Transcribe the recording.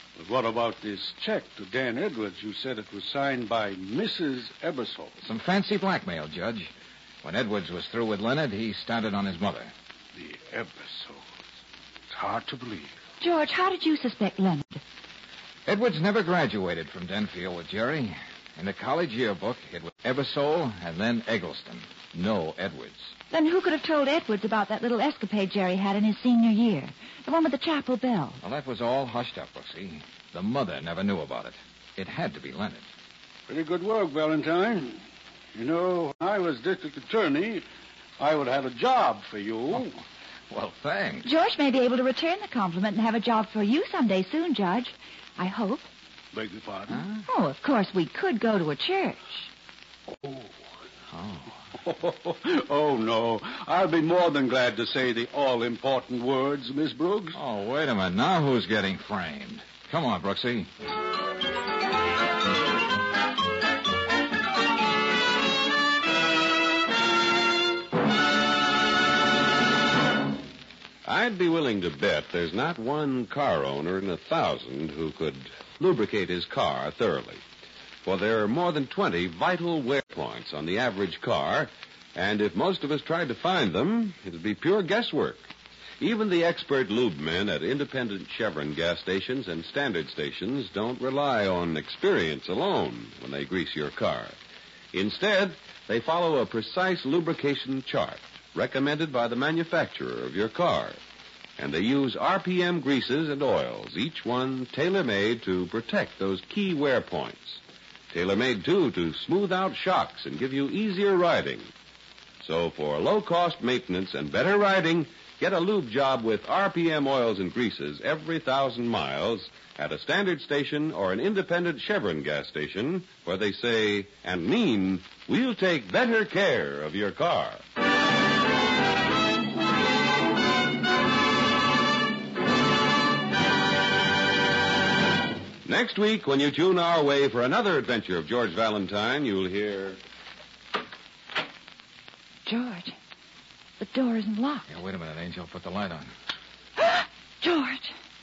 But what about this check to Dan Edwards? You said it was signed by Mrs. Ebersole. Some fancy blackmail, Judge. When Edwards was through with Leonard, he started on his mother. The Ebersoles. It's hard to believe. George, how did you suspect Leonard? Edwards never graduated from Denfield with Jerry. In the college yearbook, it was Ebersole and then Eggleston. No Edwards. Then who could have told Edwards about that little escapade Jerry had in his senior year? The one with the chapel bell. Well, that was all hushed up, Brooksy. The mother never knew about it. It had to be Leonard. Pretty good work, Valentine. You know, when I was district attorney, I would have a job for you. Oh, well, thanks. George may be able to return the compliment and have a job for you someday soon, Judge. I hope. Beg your pardon? Oh, of course, we could go to a church. Oh. Oh. oh, no. I'll be more than glad to say the all important words, Miss Brooks. Oh, wait a minute. Now who's getting framed? Come on, Brooksy. I'd be willing to bet there's not one car owner in a thousand who could lubricate his car thoroughly. For there are more than 20 vital wear points on the average car, and if most of us tried to find them, it'd be pure guesswork. Even the expert lube men at independent Chevron gas stations and standard stations don't rely on experience alone when they grease your car. Instead, they follow a precise lubrication chart recommended by the manufacturer of your car. And they use RPM greases and oils, each one tailor-made to protect those key wear points. Tailor-made, too, to smooth out shocks and give you easier riding. So for low-cost maintenance and better riding, get a lube job with RPM oils and greases every thousand miles at a standard station or an independent Chevron gas station where they say and mean, we'll take better care of your car. Next week, when you tune our way for another adventure of George Valentine, you'll hear. George, the door isn't locked. Yeah, wait a minute, Angel. Put the light on. George,